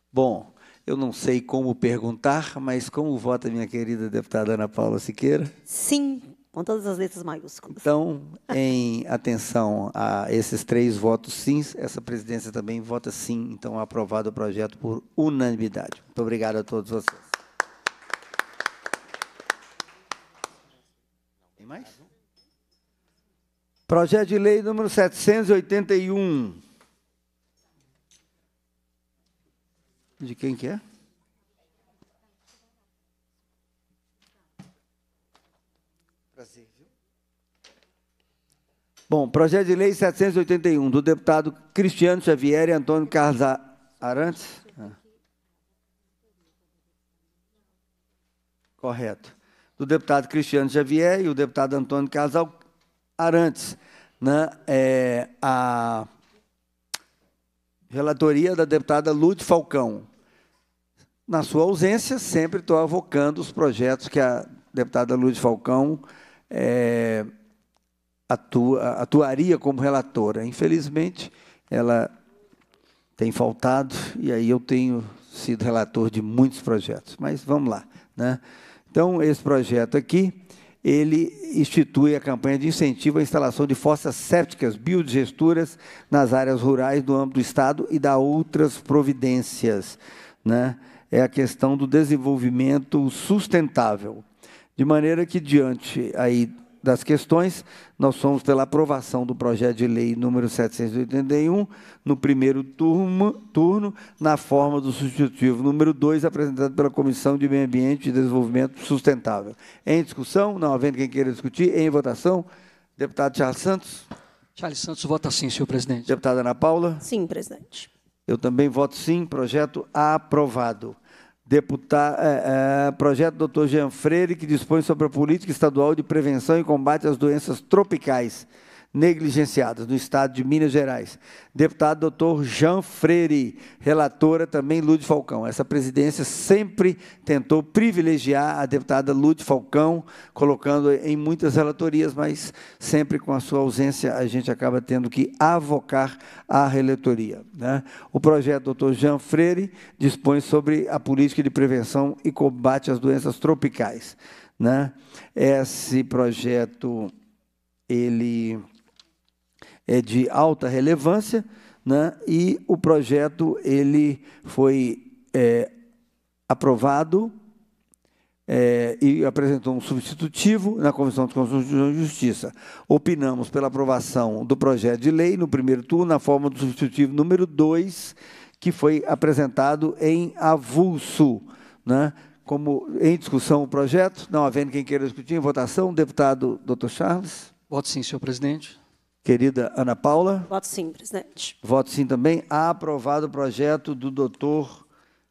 Bom, eu não sei como perguntar, mas como vota minha querida deputada Ana Paula Siqueira? Sim, com todas as letras maiúsculas. Então, em atenção a esses três votos sim, essa presidência também vota sim. Então, aprovado o projeto por unanimidade. Muito obrigado a todos vocês. Tem mais? Projeto de lei número 781. De quem que é? Bom, projeto de lei 781, do deputado Cristiano Xavier e Antônio Carlos Arantes. Ah. Correto. Do deputado Cristiano Xavier e o deputado Antônio Carlos Arantes. Né? É, a relatoria da deputada Lúcia Falcão. Na sua ausência, sempre estou avocando os projetos que a deputada Lúcia Falcão é, atua, atuaria como relatora. Infelizmente, ela tem faltado, e aí eu tenho sido relator de muitos projetos. Mas vamos lá. Né? Então, esse projeto aqui ele institui a campanha de incentivo à instalação de fossas sépticas biodigesturas nas áreas rurais do âmbito do Estado e dá outras providências. Né? É a questão do desenvolvimento sustentável. De maneira que, diante aí das questões, nós somos pela aprovação do projeto de lei número 781, no primeiro turno, turno na forma do substitutivo número 2, apresentado pela Comissão de Meio Ambiente e Desenvolvimento Sustentável. Em discussão, não havendo quem queira discutir, em votação, deputado Charles Santos. Charles Santos vota sim, senhor presidente. Deputada Ana Paula. Sim, presidente. Eu também voto sim, projeto aprovado. Deputado, é, é, projeto Dr. Jean Freire, que dispõe sobre a política estadual de prevenção e combate às doenças tropicais negligenciadas no estado de Minas Gerais. Deputado doutor Jean Freire, relatora também Lude Falcão. Essa presidência sempre tentou privilegiar a deputada Lude Falcão, colocando em muitas relatorias, mas sempre com a sua ausência a gente acaba tendo que avocar a relatoria. Né? O projeto doutor Jean Freire dispõe sobre a política de prevenção e combate às doenças tropicais. Né? Esse projeto, ele é de alta relevância, né? e o projeto ele foi é, aprovado é, e apresentou um substitutivo na Comissão de Constituição e Justiça. Opinamos pela aprovação do projeto de lei no primeiro turno, na forma do substitutivo número 2, que foi apresentado em avulso. Né? Como em discussão o projeto, não havendo quem queira discutir, em votação, deputado Dr. Charles. Voto sim, senhor presidente. Querida Ana Paula? Voto sim, presidente. Voto sim também. Aprovado o projeto do doutor